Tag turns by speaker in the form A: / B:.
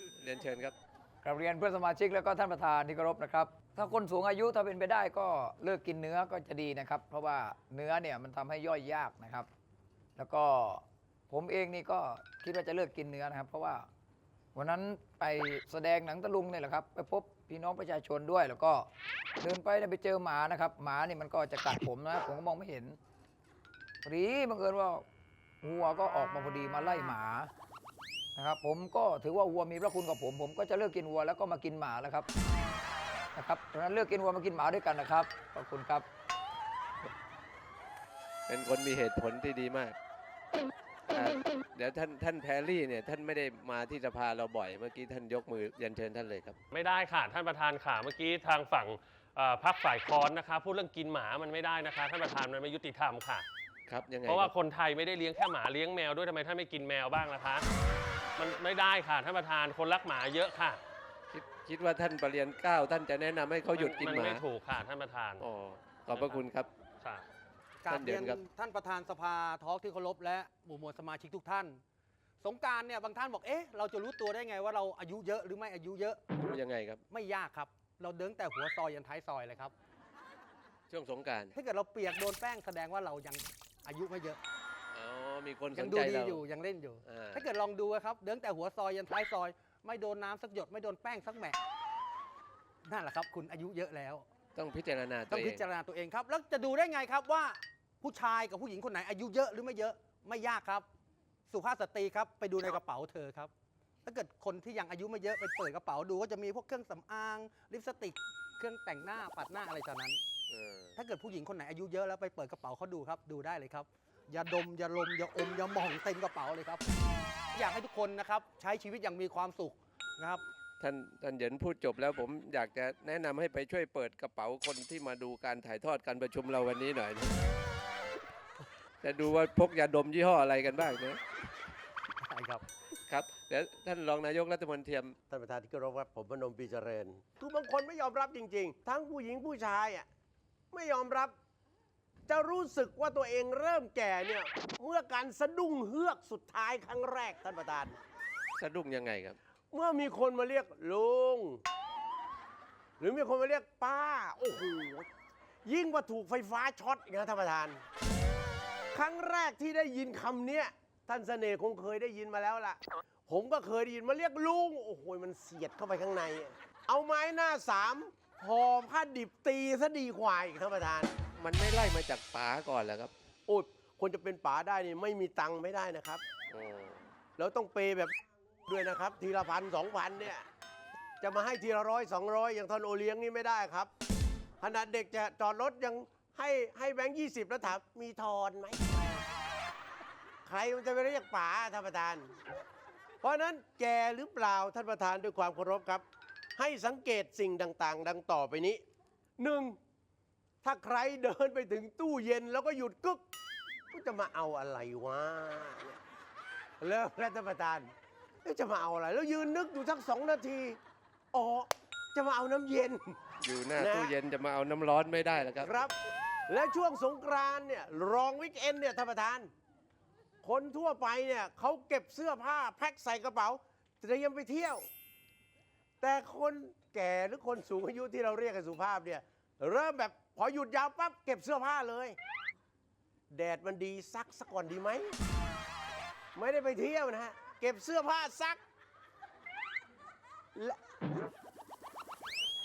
A: เรียนเชิญครับ
B: กราบเรียนเพื่อนสมาชิกแล้วก็ท่านประธานที่เคารพนะครับ ถ้าคนสูงอายุถ้าเป็นไปได้ก็เลิกกินเนื้อก็จะดีนะครับ เพราะว่าเนื้อเนี่ยมันทำให้ย่อยยากนะครับ แล้วก็ผมเองนี่ก็คิดว่าจะเลิกกินเนื้อนะครับ เพราะว่าวันนั้นไปแสดงหนังตะลุงเนี่ยแหละครับ ไปพบพี่น้องประชาชนด้วย แล้วก็เดินไปไปเจอหมานะครับ หมานี่มันก็จะกัดผมนะผมก็มองไม่เห็นพอดีบังเอิญว่าวัวก็ออกมาพอดีมาไล่หมา นะครับผมก็ถือว่าวัวมีพระคุณกับผม ผมก็จะเลิกกินวัวแล้วก็มากินหมาแล้วครับนะครับเพราะฉะนั้นเลิกกินวัวมากินหมาด้วยกันนะครับขอบคุณครับ
A: เป็นคนมีเหตุผลที่ดีมากอ่าเดี๋ยวท่านท่านแพรรี่เนี่ยท่านไม่ได้มาที่สภาเราบ่อยเมื่อกี้ท่านยกมือเรียนเชิญท่านเลยครับ
C: ไม่ได้ค่ะท่านประธานค่ะเมื่อกี้ทางฝั่งเอ่อพรรคฝ่ายค้อนนะคะพูดเรื่องกินหมามันไม่ได้นะคะท่านประธานมันไม่ยุติธรรมค่ะ
A: ครับยังไง
C: เพราะว่า
A: คบ
C: คนไทยไม่ได้เลี้ยงแค่หมาเลี้ยงแมวด้วยทำไมท่านไม่กินแมวบ้างล่ะคะ มันไม่ได้ค่ะท่านประธานคนรักหมาเยอะค่ะ
A: คิดคิดว่าท่านประเรียนเกล้าท่านจะแนะนำให้เขาหยุดกินห
C: มัน
A: มา
C: ไม่ถูกค่ะท่านประธาน
A: อ๋อขอบพระคุณครับ
C: ค่ะ
D: กราบ
A: ท่านเดื
D: เรี
A: อยน
D: น
A: ครับ
D: ท่านประธานสภาทอล์กที่เคารพและหมู่มวลสมาชิกทุกท่าน สงกรารเนี่ยบางท่านบอก เอ๊ะ เราจะรู้ตัวได้ไงว่าเราอายุเยอะหรือไม่อายุเยอะ
A: รู้ยังไงครับ
D: ไม่ยากครับ เราเดินแต่หัวซอยยันท้ายซอยเลยครับ
A: ช่วงสงกราร
D: ถ้าเกิดเราเปียกโดนแป้งแสดงว่าเรายังอายุไม่เยอะ
A: อ๋อมีคนส
D: ยัง
A: น
D: ดู
A: ใจ
D: ดี
A: เรา
D: อยู่ยังเล่นอยู่
A: อ่า
D: ถ้าเกิดลองดูครับเดินแต่หัวซอยยันท้ายซอย ไม่โดนน้ำสักหยดไม่โดนแป้งสักแหมะนั่นแหละครับ คุณอายุเยอะแล้ว
A: ต้องพิจารณาตั
D: ต้อ
A: ว
D: ง
A: เอ
D: พิ
A: ง
D: จารณาตัวเองครับ แล้วจะดูได้ไงครับว่าผู้ชายกับผู้หญิงคนไหนอายุเยอะหรือไม่เยอะไม่ยากครับ สุภาพสตรีครับไปดูในกระเป๋าเธอครับ ถ้าเกิดคนที่ยังอายุไม่เยอะไปเปิดกระเป๋าดูก็จะมีพวกเครื่องสำอางลิปสติก เครื่องแต่งหน้าปัดหน้าอะไรตอนนั้น
A: เออ
D: ถ้าเกิดผู้หญิงคนไหนอายุเยอะแล้วไปเปิดกระเป๋าเขาดูครับ ดูได้เลยครับอ ย่าดมอย่าลมอย่าอมอย่ามองเต็มกระเป๋าเลยครับ อยากให้ทุกคนนะครับใช้ชีวิตอย่างมีความสุขนะครับ
A: ท่านท่านเหยินพูดจบแล้วผมอยากจะแนะนำให้ไปช่วยเปิดกระเป๋าคนที่มาดูการถ่ายทอดการประชุมเราวันนี้หน่อยนะจะดูว่าพกยาดมยี่ห้ออะไรกันบ้างนะ
D: ใช่ครับ
A: ครับเดี๋ยวท่านรองนายกรัฐมนตรี
E: ท่านประธานที่เคารพครับผมพนมปีเจริญ คือบางคนไม่ยอมรับจริง ๆ ทั้งผู้หญิงผู้ชายอะไม่ยอมรับ จะรู้สึกว่าตัวเองเริ่มแก่เนี่ย เมื่อการสะดุ้งเฮือกสุดท้ายครั้งแรกท่านประธาน
A: สะดุ้งยังไงครับ
E: เมื่อมีคนมาเรียกลุง หรือมีคนมาเรียกป้า โอ้โห ยิ่งกว่าถูกไฟฟ้าช็อตอีกนะท่านประธาน ครั้งแรกที่ได้ยินคำเนี้ยท่านเสน่ห์คงเคยได้ยินมาแล้วล่ะ ผมก็เคยได้ยินมาเรียกลุง โอ้โห มันเสียดเข้าไปข้างใน เอาไม้หน้าสามห่อผ้าดิบตีซะดีกว่าอีกท่านประธาน
A: มันไม่ไล่มาจากป๋าก่อนเหรอครับ
E: โอ้ยคนจะเป็นป๋าได้นี่ไม่มีตังค์ไม่ได้นะครับ
A: โอ้
E: แล้วต้องเปย์แบบด้วยนะครับ ทีละพันสองพันเนี่ย จะมาให้ทีละร้อยสองร้อยอย่างท่านโอเลี้ยงนี่ไม่ได้ครับ ขนาดเด็กจะจอดรถยังให้ให้แบงค์ยี่สิบแล้วถามมีทอนไหม ใครมันจะไปเรียกป๋าท่านประธาน เพราะฉะนั้นแกหรือเปล่าท่านประธานด้วยความเคารพครับ ให้สังเกตสิ่งต่างๆ ดังต่อไปนี้หนึ่ง ถ้าใครเดินไปถึงตู้เย็นแล้วก็หยุดกึกก็จะมาเอาอะไรวะเนี่ยเริ่มแล้วท่านประธานเอ๊ะจะมาเอาอะไร แล้วยืนนึกอยู่สักสองนาทีอ๋อจะมาเอาน้ำเย็น
A: อยู่หน้า
E: นะ
A: ตู้เย็นจะมาเอาน้ำร้อนไม่ได้แล้วครับ
E: ครับ และช่วงสงกรานต์เนี่ยรองวิกเอนเนี่ยท่านประธาน คนทั่วไปเนี่ยเขาเก็บเสื้อผ้าแพ็คใส่กระเป๋าเตรียมไปเที่ยว แต่คนแก่หรือคนสูงอายุที่เราเรียกกันสุภาพเนี่ยเริ่มแบบ พอหยุดยาวปั๊บเก็บเสื้อผ้าเลย แดดมันดีซักสักก่อนดีไหม ไม่ได้ไปเที่ยวนะฮะ เก็บเสื้อผ้าซักและ